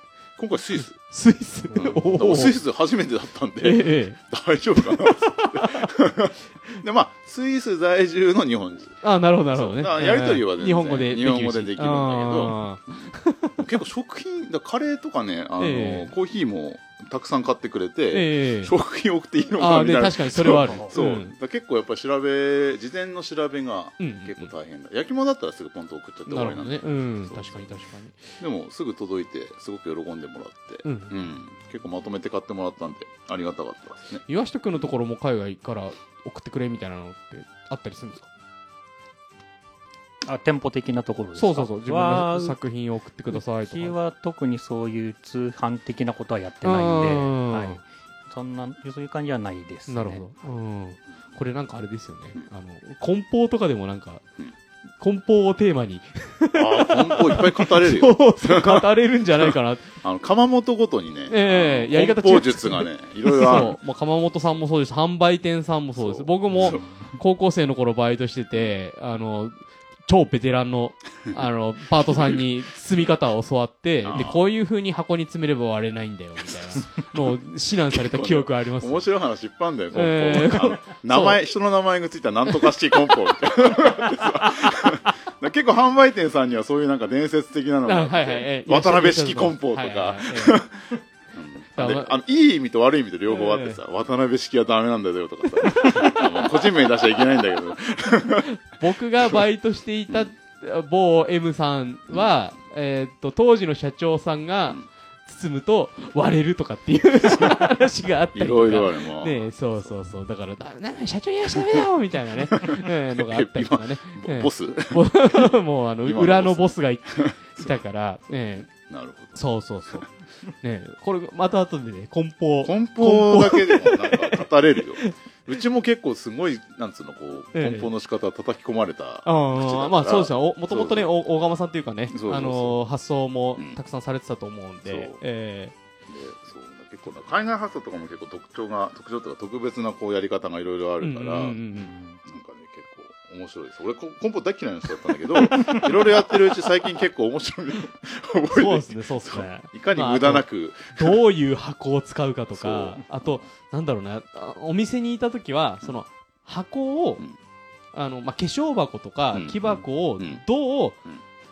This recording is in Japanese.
今回スイス、スイス、うんだ おーからスイス初めてだったんええでええ 大丈夫かな でまあスイス在住の日本人あなるほどなるほどね。そうだからやりとりは全然日本語できるし日本語でできるんだけどあ結構食品だカレーとかねあの、ええコーヒーもたくさん買ってくれーて、ええ食品送っていいのあかあみねたいな確かにそれはある。そう、んだから結構やっぱり調べ事前の調べがうん結構大変だ、焼き物だったらすぐポンと送っちゃって終なわるりほなどんね。で、うんそう確かに確かに。でもすぐ届いてすごく喜んでもらって、ううんん。結構まとめて買ってもらったんでありがたかったですね岩下君のところも海外から送ってくれみたいなのってあったりするんですかあ店舗的なところですかそうそうそう自分の作品を送ってくださいとうちか。は特にそういう通販的なことはやってないんで、うんはいそんなそういう感じはないですねなるほど、うん、これなんかあれですよねあの梱包とかでもなんか梱包をテーマにああ、梱包いっぱい語れるよ。そうそう語れるんじゃないかな あの、窯元ごとにね、ええあのやり方違う梱包術がね、いろいろあるそう、まあ、鎌本さんもそうです販売店さんもそうです僕もそう高校生の頃バイトしててあの超ベテランのあのパートさんに包み方を教わってああでこういう風に箱に詰めれば割れないんだよみたいなのを指南された記憶あります面白い話いっぱいあるんだよ、梱包。えーあの名前、人の名前がついたなんとか式梱包みたいなでさ。 結構販売店さんにはそういうなんか伝説的なのがああって、はいはいええ渡辺式梱包とか、はいはいはいええでだかあのいい意味と悪い意味と両方あってさ、渡辺式はダメなんだよと かさあの個人名出しちゃいけないんだけどら僕がバイトしていた某 M さんは、えーっと当時の社長さんが包むと割れるとかっていう 話があったりいとかろいろあるもう、ねえそうそうそうだからだなんか社長いらっしゃるよみたいなね、 ええのがあったりとかねぼええボス もう もうあの今のボス裏のボスがいいたから、ええなるほどそうそうそう、ねえ、これまた後でね梱包梱包だけでもなんか語れるようちも結構すごいなんつうのこうええ梱包の仕方叩き込まれた、口だかあらあまあそうですよおもともとねそお大釜さんというかねそうそうそうあのー発想もうんたくさんされてたと思うんで、そうえでそう結構な海外発想とかも結構特徴が特徴というか特別なこうやり方がいろいろあえるかうんうんうら、うんんなんかね結構面白いです俺こ梱包大嫌いな人だったんだけど いろいろやってるうち最近結構面白いうんそう覚えでてすねそうですねいかに無駄なく、どういう箱を使うかとそかうあとなんだろうなあお店にいた時はその箱を、うんあのまあ、化粧箱とかうん木箱をうんどう、うん